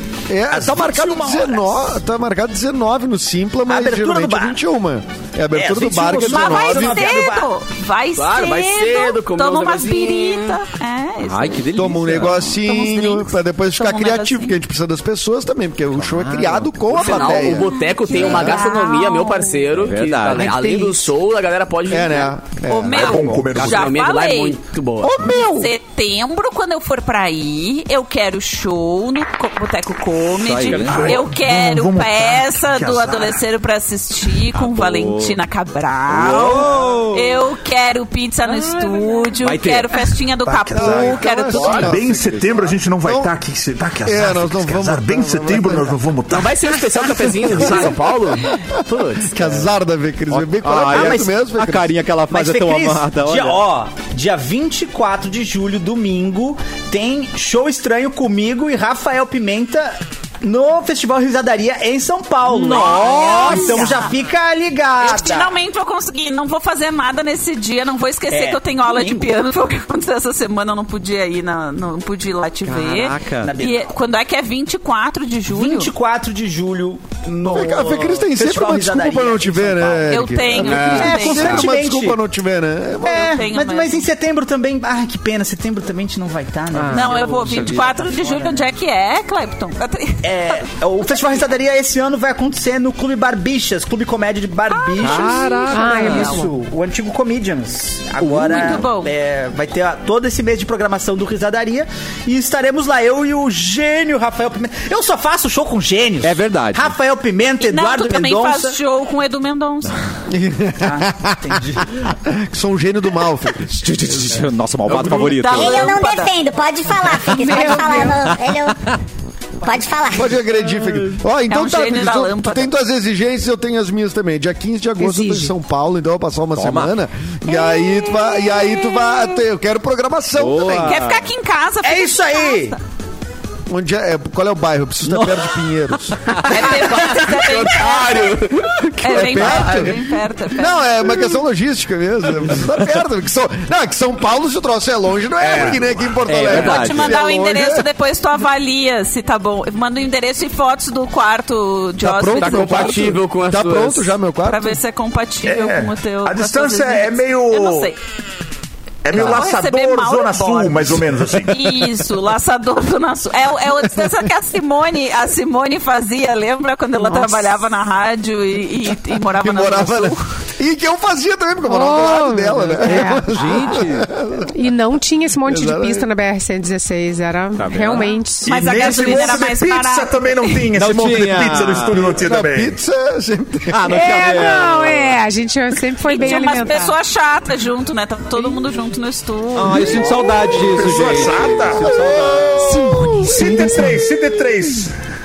É, tá marcado 19, tá marcado 19 no Simpla, mas Abertura do geralmente é bar. 21. É a abertura É, do bar que é 21, Mas vai 19. cedo. Vai Claro, cedo. vai cedo, comer Toma uns umas negocinhos. birita. É, isso. Ai, que delícia. Toma um Toma uns negocinho drinks, pra depois ficar toma um criativo, negocinho. porque a gente precisa das pessoas também, porque o show é criado com a Afinal, plateia. o Boteco tem uma legal. gastronomia, meu parceiro, É que verdade. além- além do show, a galera pode... É, né? É. Ô, meu, bom comer no já gastronomia de lá é falei. muito boa. Setembro, quando eu for pra aí, eu quero show no Co- Boteco Comedy. Isso aí, galera. eu quero vamos lá. peça Que do azar. Adolescente pra assistir com Valentina Cabral. Uou. Eu quero pizza no estúdio. Vai ter. Quero festinha do Capu. azar. Quero tudo. Olha, Bem em setembro a gente não vai Não. estar aqui. Se tá que azar, É, nós fica não que vamos- azar. Bem em não tá. vamos setembro nós aguentar. não vamos tá. estar. Não vai ser um especial cafezinho em São Paulo? Putz. Que azar da Vê Cris. Vem qual é Ah, o mas projeto mesmo, Vê a Cris? carinha que ela faz Mas, é Fê tão Cris, amada, olha. dia, ó, dia 24 de julho, domingo, tem show estranho comigo e Rafael Pimenta no Festival Risadaria em São Paulo. Nossa! Então já fica Eu ligada. finalmente vou conseguir. Não vou fazer nada nesse dia. Não vou esquecer É, que eu tenho aula de domingo. piano. Foi o que aconteceu essa semana. Eu não podia ir, na, não podia ir lá te Caraca. ver. E quando é que é 24 de julho? 24 de julho no A Fê Cris tem sempre Festival uma desculpa Risadaria pra não te em São ver, Paulo. né? Eu Eric? tenho, eu É, é tenho. sempre uma Constantemente. desculpa pra não te ver, né? É, É, tenho mas, mais. mas em setembro também. Ah, que pena, setembro também a gente não vai estar, né? Não, eu vou 24 de julho. Onde é que é, Clepton? É, o Festival Risadaria esse ano vai acontecer no Clube Barbichas, Clube Comédia de Barbichas. Caraca. Ah, isso, o antigo Comedians. Agora Muito bom. é, vai ter a- todo esse mês de programação do Risadaria e estaremos lá, eu e o gênio Rafael Pimenta. Eu só faço show com gênios. É verdade. Rafael Pimenta, E Eduardo Nato também Mendonça. Tá, faz show com Edu Mendonça. que sou um gênio do mal, Fê Cris. Nosso malvado favorito. Ele eu não Lâmpada. defendo, pode falar, Fê Cris, pode falar. não, ele eu- Pode falar. Pode agredir, Fê Cris. Ó, então um tá, gênio Fê Cris, da tu- tu lâmpada. tem tuas exigências, eu tenho as minhas também. Dia 15 de agosto eu tô em São Paulo, então eu vou passar uma Toma. semana. E aí tu vai, e aí tu É. vai, ter- eu quero programação Boa. também. Quer ficar aqui em casa? É fica isso aqui em aí. casa. Onde é, é- qual é o bairro? Eu preciso estar perto de Pinheiros. É bem perto. É bem perto. É bem perto. é perto. Não, é uma questão logística mesmo. Eu preciso estar perto. porque São, não, é que São Paulo, se o troço é longe, não é, porque nem aqui em Porto Alegre. verdade. Vou te Se mandar é o longe, endereço, é- depois tu avalia se tá bom. Manda o endereço e fotos do quarto de Tá pronto hóspede. meu quarto? compatível com as Tá suas. pronto já meu quarto? Pra ver se é compatível É. com o teu. A com as distância tuas é exigências. meio- Eu não sei. É meio Eu vou receber laçador, Mauro Zona Sul, Borges. mais ou menos assim. Isso, laçador do nosso. É, o- é a distância que a Simone, a Simone fazia, lembra? Quando ela trabalhava na rádio e, e- e morava Que na morava Zona lá. Sul. E que eu fazia também, porque eu morava do lado dela, né? Gente, E não tinha esse monte de Exatamente. pista na BR-116. Era Tá realmente. Mas a nem esse gasolina era monte de mais pizza barata. também não tinha. Não Esse monte tinha. de pizza no estúdio não tinha Na também. pizza sempre tem. ah, não tinha É, não, mesmo. é. A gente sempre foi bem Tinha umas alimentado. pessoas chatas junto, né? Tava todo mundo junto no estúdio. Ah, eu sinto saudade disso, Pessoa gente. chata. Sinto saudade. Cite três, cite três.